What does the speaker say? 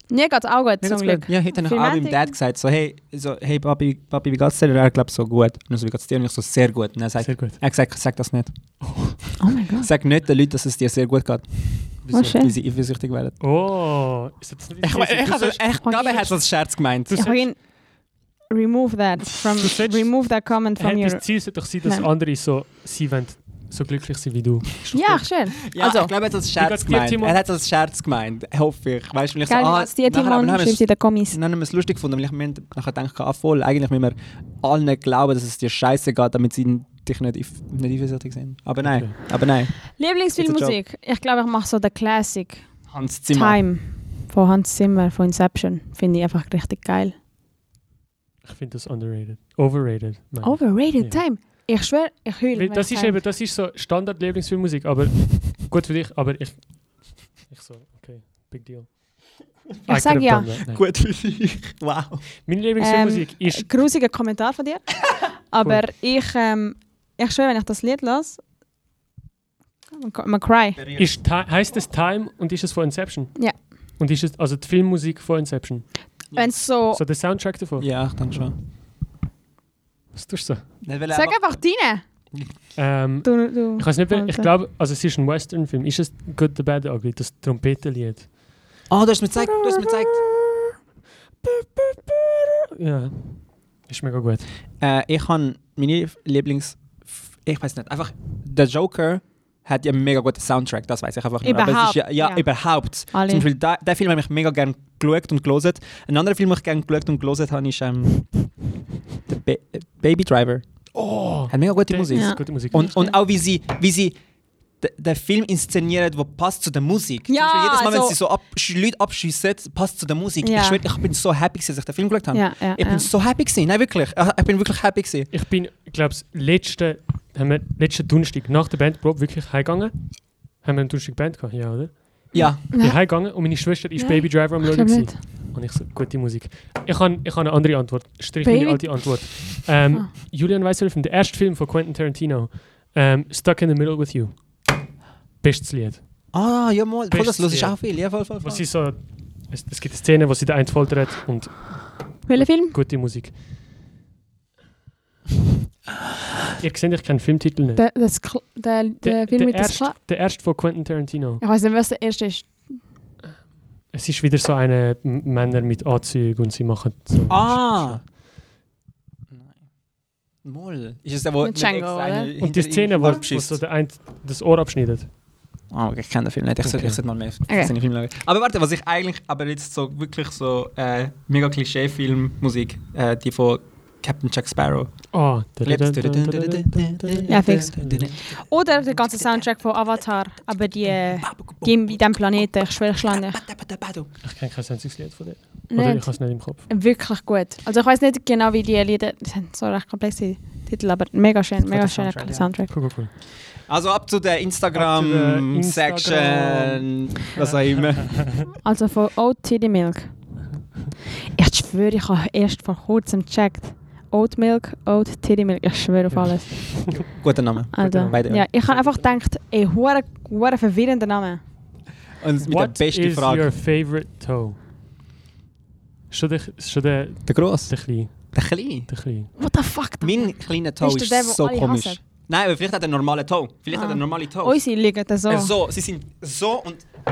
Mir geht's auch gut, Mir zum geht's Glück. gut. Ja, heute habe ich Vielen auch meinem Dank. Dad gesagt, so, hey, so, hey Papi, Papi, wie geht's dir? Und er glaubt so gut. Und so, wie geht's dir? Und ich so, sehr gut. Und er sagt, Sehr gut. er sagt, sag das nicht. Oh mein Gott. Sag nicht den Leuten, dass es dir sehr gut geht. Oh, schön. Wie sie eifersüchtig werden. Oh, ist das nicht Ich, ich, ich, du also, sollst- ich glaube, er hat es als Scherz gemeint. Du Ich sollst- bin. Remove that. From, Du sollst- remove that comment from Hey, your. das Ziel sollte doch sein, dass Nein. andere so, sie wollen so glücklich sind wie du. Ist doch Ja, gut. schön. Ja, also. ich glaube, er hat es als Wie Scherz geht's dir, gemeint. Timon? Er hat es als Scherz gemeint, hoffe ich. Weißt du, weil ich so, Geil, ah, was die nachher- aber Timon dann haben wir es- schreibt in den Kommis. Dann haben wir es lustig gefunden, weil ich mir nachher gedacht habe, ah, voll, eigentlich müssen wir allen glauben, dass es dir scheiße geht, damit sie dich nicht, eif- nicht eifersüchtig sind. Aber nein, aber nein. Lieblingsfilmmusik? Ich glaube, ich mache so den Classic. Hans Zimmer. Time von Hans Zimmer von Inception finde ich einfach richtig geil. Ich finde das underrated. Overrated. meine ich. Overrated Ja. Time. Ich schwöre, ich heule. Weil wenn das ich ist Time- eben, das ist so Standard-Lieblingsfilmmusik, aber gut für dich, aber ich, ich so, okay, big deal. I sag could've ja. done that. Nein. Gut für dich. Wow. Meine Lieblingsfilmmusik ähm, ist, Grusiger Kommentar von dir. Aber ich, ähm, ich schwöre, wenn ich das Lied lasse, man, man cry. äh, ist heißt es Time und ist es von Inception? Ja. Und ist es also die Filmmusik von Inception? Wenn es so. So der Soundtrack davon? Ja, ich denke schon. Was tust du so? Sag einfach deine. Ähm, Du, du. ich weiß nicht, wer- ich Alter. glaube, also es ist ein Western-Film. Ist es Good, the Bad, the Ugly, das Trompetenlied? Ah, du hast mir gezeigt, du hast mir gezeigt. Ja. Ist mega gut. Eh, Äh, ich habe meine Lieblings... Ich weiß nicht, einfach der Joker hat ja einen mega guten Soundtrack, das weiß ich einfach nicht. Aber es ist Überhaupt, ja, ja, ja. überhaupt. Alle. Zum Beispiel, da, den Film habe ich mega gerne geschaut und gelesen. Ein anderer Film, den ich gerne geschaut und gelesen habe, ist ähm, der Ba- äh, Baby Driver. Oh! Hat mega gute das Musik. Ja. ist gute Musik. Und, ne? und auch wie sie, wie sie d- den Film inszenieren, der passt zu der Musik. Zum Ja, Beispiel jedes Mal, wenn so- sie so ab, sch- Leute abschiessen, passt zu der Musik. Ja. Ich schwöre, ich bin so happy, gewesen, als ich den Film geschaut habe. Ja, ja, Ich bin ja. so happy gewesen. Nein, wirklich. Ich ich bin wirklich happy gewesen. Ich bin, glaube ich, letzten, haben wir letzten Donnerstag nach der Bandprobe wirklich heimgegangen. Haben wir am Donnerstag Band gehabt? Ja, oder? Ja. Ich bin heimgegangen und meine Schwester ist Nein, Baby Driver am ich Schauen. glaube gewesen. nicht. Und ich so, gute Musik. Ich habe ich hab eine andere Antwort. Strich Baby- meine alte Antwort. Ähm, Ah. Julian Weißer Film, der erste Film von Quentin Tarantino. Ähm, Stuck in the Middle with You. Bestes Lied. Mhm. Ah, ja, mal. Voll, das Bestes höre ich Lied. auch viel. Ja, voll, voll, Wo voll. sie so, es, es gibt eine Szene, wo sie den einen foltert und Welcher Film? gute Musik. Ihr seht, ich kenne Filmtitel nicht. Der, das, Kl- der, der, Film mit das erste, Kla der erste von Quentin Tarantino. Ich weiß nicht, was der erste ist. Es ist wieder so eine M- Männer mit Anzügen und sie machen so. Ah! Moll. Ist es der, wo Mit Django, oder? Und die Szene, wo, wo so der ein das Ohr abschneidet. Ah, okay, ich kenne den Film nicht. Ich sollte Okay. ich sollte mal mehr okay. seine Filme schauen. Aber warte, was ich eigentlich, aber jetzt so wirklich so äh, mega Klischee-Film-Musik, äh, die von Captain Jack Sparrow. Oh, Ja, fix. Oder der ganze Soundtrack von Avatar, aber die äh, die in diesem Planeten, ich schwöre, ich schlage dich. Ich kenne kein einziges Lied von dir. Oder ich Nicht. habe es nicht im Kopf. Wirklich gut. Also ich weiß nicht genau, wie die Lieder, das sind so recht komplexe Titel, aber mega schön, mega Guter schöner Soundtrack, ja. Soundtrack. Cool, cool, cool. Also ab zu der Ab zu der Instagram-Section, was auch immer. Also von Oat Titty Milk. Ich schwöre, ich habe erst vor kurzem gecheckt. Oat Milk, Oat Titty Milk. Ich schwöre auf Ja. alles. Guter Name. Also, Beide. Ah, ja, ich habe einfach gedacht, ey, hure, hure verwirrender Name. Und mit What der besten is your Frage. favorite toe? Schon der, schon der, der Der Gross. Kleine. Der Kleine. Der Kleine. What the fuck? Mein kleiner Toe Ist ist, der der, wo so alle komisch. hassen? Nein, aber vielleicht hat er einen normalen Toe. Vielleicht Ah. hat er einen normalen Toe. Unsere liegen da so. Äh, so, sie sind so und...